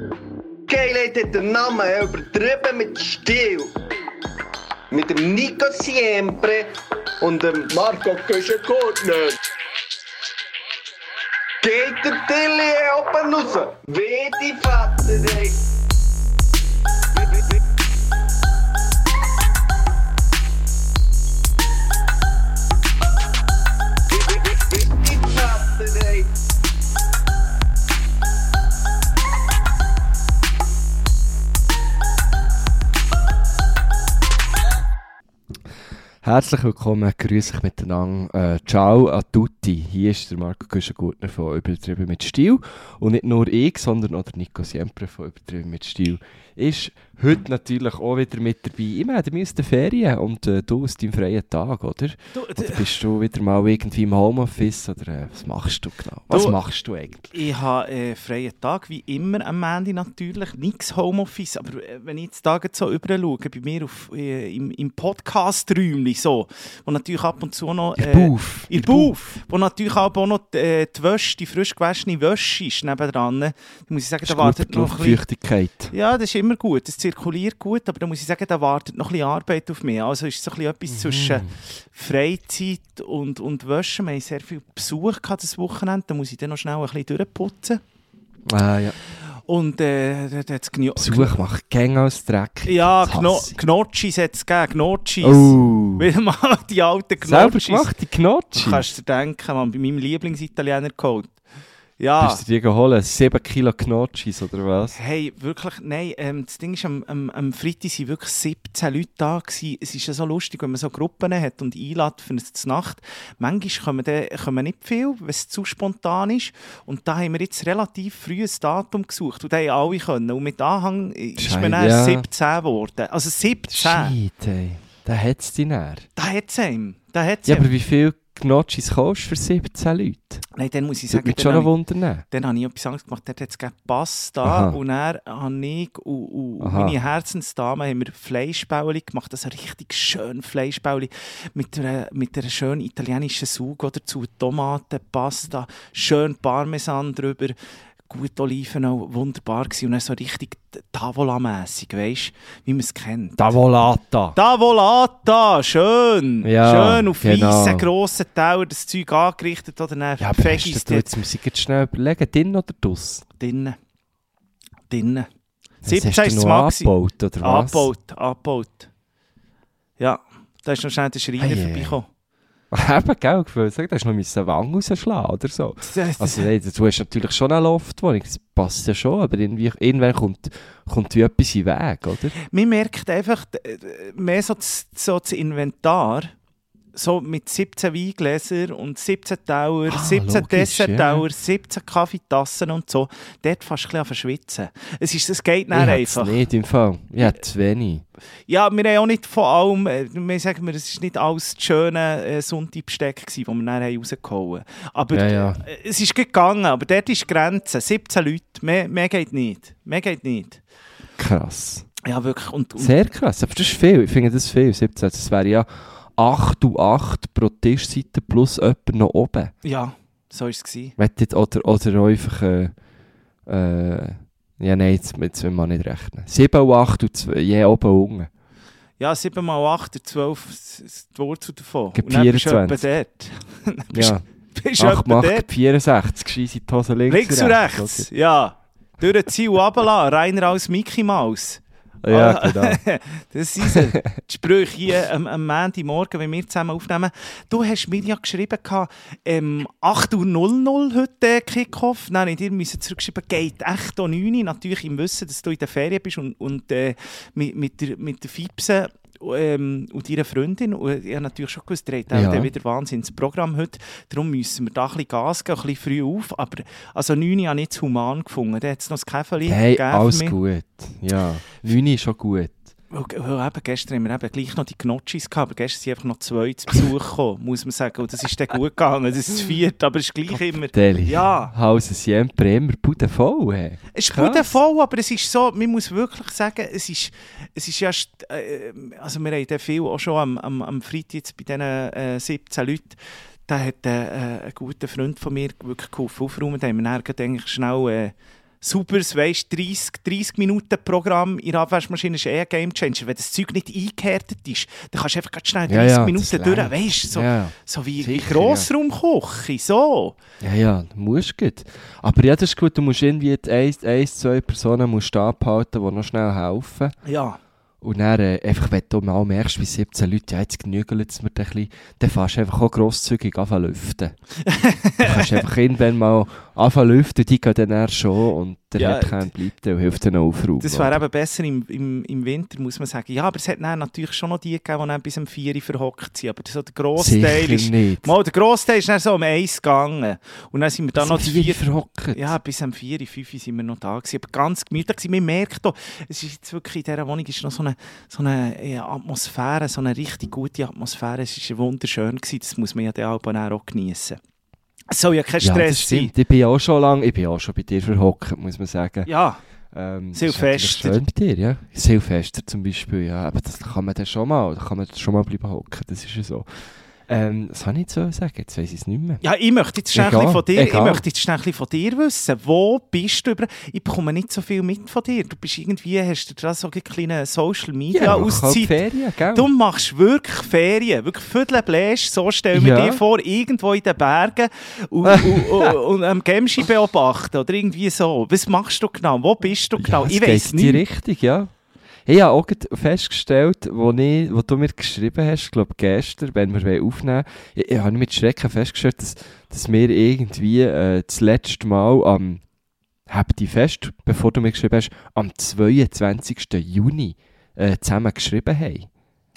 Geilheid hat den Namen übertrieben mit Stil. Mit dem Nico Siempre und dem Marco Köschenkortner. Geht der Tilly oben raus? Wie die Vater, ey. Herzlich willkommen, grüß euch miteinander. Äh, ciao a tutti. Hier ist der Marco Güschengurtner von Übertrieben mit Stil. Und nicht nur ich, sondern auch der Nico Siempre von Übertrieben mit Stil ist heute natürlich auch wieder mit dabei. Ich meine, aus den Ferien und äh, du aus deinem freien Tag, oder? Du, Oder bist du wieder mal irgendwie im Homeoffice oder äh, was machst du genau? Was Du- machst du eigentlich? Ich habe äh, freien Tag, wie immer am Ende natürlich. Nichts Homeoffice, aber äh, wenn ich jetzt Tage so über schaue, bei mir auf, äh, im, im Podcast-Räumchen so, wo natürlich ab und zu noch... Ihr Buff. Ihr Buff. Wo natürlich auch noch die, äh, die Wäsche, die frisch gewaschene Wäsche ist nebendran. Da muss ich sagen, da wartet noch ein bisschen... Ja, das ist immer gut, es zirkuliert gut, aber da muss ich sagen, da wartet noch ein bisschen Arbeit auf mich. Also ist so ein bisschen etwas zwischen Freizeit und, und Wäsche. Wir haben sehr viel Besuch gehabt das Wochenende, da muss ich dann noch schnell ein bisschen durchputzen. Ah, ja. Und äh, da da hat's Gno Besuch macht Gänge aus Dreck. Ja, Das Gno. Gnocchis hat es gegeben, Gnocchis. Oh. Wieder mal die alten Selber Gnocchis. gemacht, die Du Gnocchi. kannst dir denken, man, bei meinem Lieblingsitaliener geholt. Ja. Bist du die geholt? 7 Kilo Gnocchis oder was? Hey, wirklich, nein, ähm, das Ding ist, am, am, am Freitag waren wirklich 17 Leute da. Gewesen. Es ist ja so lustig, wenn man so Gruppen hat und einlädt für eine Nacht. Manchmal kommen, dann, kommen nicht viel, wenn es zu spontan ist. Und da haben wir jetzt relativ früh ein Datum gesucht und da haben alle können. Und mit Anhang ist man dann ja. 17 geworden. Also 17, Shit, ey. Da hat es dich näher. da hat es. Da hat's Ja, aber wie viel Gnocchis kostet für 17 Leute? Nein, dann muss ich Das sagen, mich dann schon ein habe ich-. Dann habe ich etwas anderes gemacht. Dort hat es Pasta Aha. und dann habe ich und, und Aha. meine Herzensdame haben wir Fleischbäuli gemacht. Also richtig schön Fleischbäuli mit einer, mit einer schönen italienischen oder dazu. Tomaten, Pasta, schön Parmesan drüber. Gut Oliven auch wunderbar gewesen. Und dann so richtig Tavola-mässig, weißt du, wie man es kennt. Tavolata. Tavolata, schön! Ja, schön auf genau. weißen, grossen Teller das Zeug angerichtet oder dann Ja, aber hast du, jetzt muss ich jetzt schnell überlegen, drin oder dus? drinnen. Drinnen. Was 17 hast du ist das noch Maxi. angebaut, oder was? Abgebaut, abgebaut. Ja, da ist noch schnell der Schreiner Ei, ei, ei. vorbeigekommen. Eben, gell, sagen, da hast du noch müssen Wange rausschlagen oder so. Also, nein, du hast natürlich schon eine Loftwohnung, das passt ja schon, aber irgendwie, irgendwann kommt, kommt wie etwas in den Weg, oder? Man merkt einfach mehr so das, so das Inventar. So mit 17 Weingläsern und 17 Tauer, Ah, 17 logisch, Dessert-Tauer, 17 Kaffeetassen und so. Dort fast ein bisschen verschwitzen. Es, ist, es geht ich nicht einfach. nicht im Fall. Hätte zu wenig. Ja, wir haben auch nicht von allem, äh, wir sagen wir, es war nicht alles das schöne äh, Sonntag-Besteck, das wir dann haben rausgehauen haben. Aber Ja, ja. äh, es ist gegangen, aber dort ist die Grenze. 17 Leute, mehr, mehr geht nicht. Mehr geht nicht. Krass. Ja, wirklich. Und, und Sehr krass, aber das ist viel. Ich finde das viel, 17. Das wäre ja 8 und 8 pro Tischseite plus jemand noch oben. ja, so war es. oder, oder einfach. Äh, äh, ja, nein, jetzt, jetzt will man nicht rechnen. 7 und 8 und 2, je oben und unten. Ja, 7 mal 8, der 12, das ist die Wurzel davon. Gibt Und dann bist du 24. dort. Bist Ja, bist du 8 etwa macht dort. 64, scheiße in die Hose links, Links und rechts, ja. Durchziehen und runterlassen, reiner als Mickey Mouse. Ja, Ah, genau. Das sind die Sprüche hier am, am Montagmorgen, wenn wir zusammen aufnehmen. Du hast mir ja geschrieben, ähm, 8.00 Uhr heute Kickoff. Nein, ich dir müssen zurückschreiben, geht echt um 9 Uhr. Natürlich im Wissen, dass du in der Ferien bist und, und äh, mit, mit, der, mit der Fipse ähm, und ihrer Freundin. Und ich habe natürlich schon gewusst, ihr habt Ja. wieder wahnsinns Programm heute. Darum müssen wir da ein bisschen Gas geben, ein bisschen früh auf. Aber also 9 Uhr habe ich nicht zu human gefunden. Da hat es noch das Käferli Hey, alles gut. Ja, 9 ist schon gut. Eben, gestern haben wir eben gleich noch die Gnocchis gehabt, aber gestern sind einfach noch zwei zu Besuch gekommen, muss man sagen. Und das ist dann gut gegangen, das ist das vierte, aber es ist gleich immer... Deli. Ja. Hause siempre immer Bude voll. Hey. Es ist voll, aber es ist so, man muss wirklich sagen, es ist, es ist ja... Äh, also wir haben viel auch schon am, am, am Freitag jetzt bei diesen äh, 17 Leuten, da hat äh, äh, ein guter Freund von mir wirklich geholfen aufräumen, da haben wir dann eigentlich schnell... Äh, sauberes, weißt 30, 30 Minuten Programm in der Abwaschmaschine ist eh ein Game Changer. Wenn das Zeug nicht eingehärtet ist, dann kannst du einfach ganz schnell 30 Ja, ja, Minuten durch. Weißt du, so, Ja. so wie, wie Sicher, Grossraumküche, so. Ja, ja, du musst gut. Aber ja, das ist gut, du musst irgendwie die eins, eins zwei Personen musst abhalten, die noch schnell helfen. Ja. Und dann, äh, einfach, wenn du mal merkst, wie 17 Leute, ja, jetzt genügeln es mir ein bisschen, dann fährst du einfach auch grosszügig anfangen lüften. du kannst einfach irgendwann mal anfangen lüften, die gehen dann eher schon und der Ja, Herdkern bleibt und hilft dann auch aufräumen. Das wäre eben besser im, im, im Winter, muss man sagen. Ja, aber es hat dann natürlich schon noch die gegeben, die dann bis um 4 Uhr verhockt sind. Aber so der Grossteil ist... nicht. Mal, der Grossteil ist dann so um 1 gegangen. Und dann sind wir dann noch die vier... verhockt. Ja, bis um 4, 5 Uhr sind wir noch da gewesen. Aber ganz gemütlich gewesen. Man merkt auch, es ist jetzt wirklich in dieser Wohnung ist noch so eine, so eine ja, Atmosphäre, so eine richtig gute Atmosphäre. Es war wunderschön gewesen. Das muss man ja dann auch auch genießen. Es soll ja kein ja, Stress das sein. stimmt. Ich bin ja auch schon lange, ich bin auch schon bei dir verhockt, muss man sagen. Ja, Ähm, Silvester. Das schön bei dir, ja. Silvester zum Beispiel, ja. Aber das kann man dann schon mal, da kann man schon mal bleiben hocken, das ist ja so. Ähm, was soll ich so sagen? Jetzt weiss ich es nicht mehr. Ja, ich möchte jetzt schnell von dir, ich möchte jetzt schnell von dir wissen. Wo bist du über? Ich bekomme nicht so viel mit von dir. Du bist irgendwie, hast du da so eine kleine Social Media Ja, halt Auszeit. Ferien, gell? Du machst wirklich Ferien, wirklich Viertel bläsch, so stell mir Ja. dir vor, irgendwo in den Bergen und, und, und, und am Gemschi beobachten oder irgendwie so. Was machst du genau? Wo bist du genau? Ja, ich weiß in die nicht. Richtung, ja. Ich habe auch festgestellt, wo, ich, wo du mir geschrieben hast, ich glaube gestern, wenn wir aufnehmen wollen, ich, ich habe mit Schrecken festgestellt, dass, dass wir irgendwie äh, das letzte Mal am, die fest, bevor du mir geschrieben hast, am 22. Juni äh, zusammen geschrieben haben.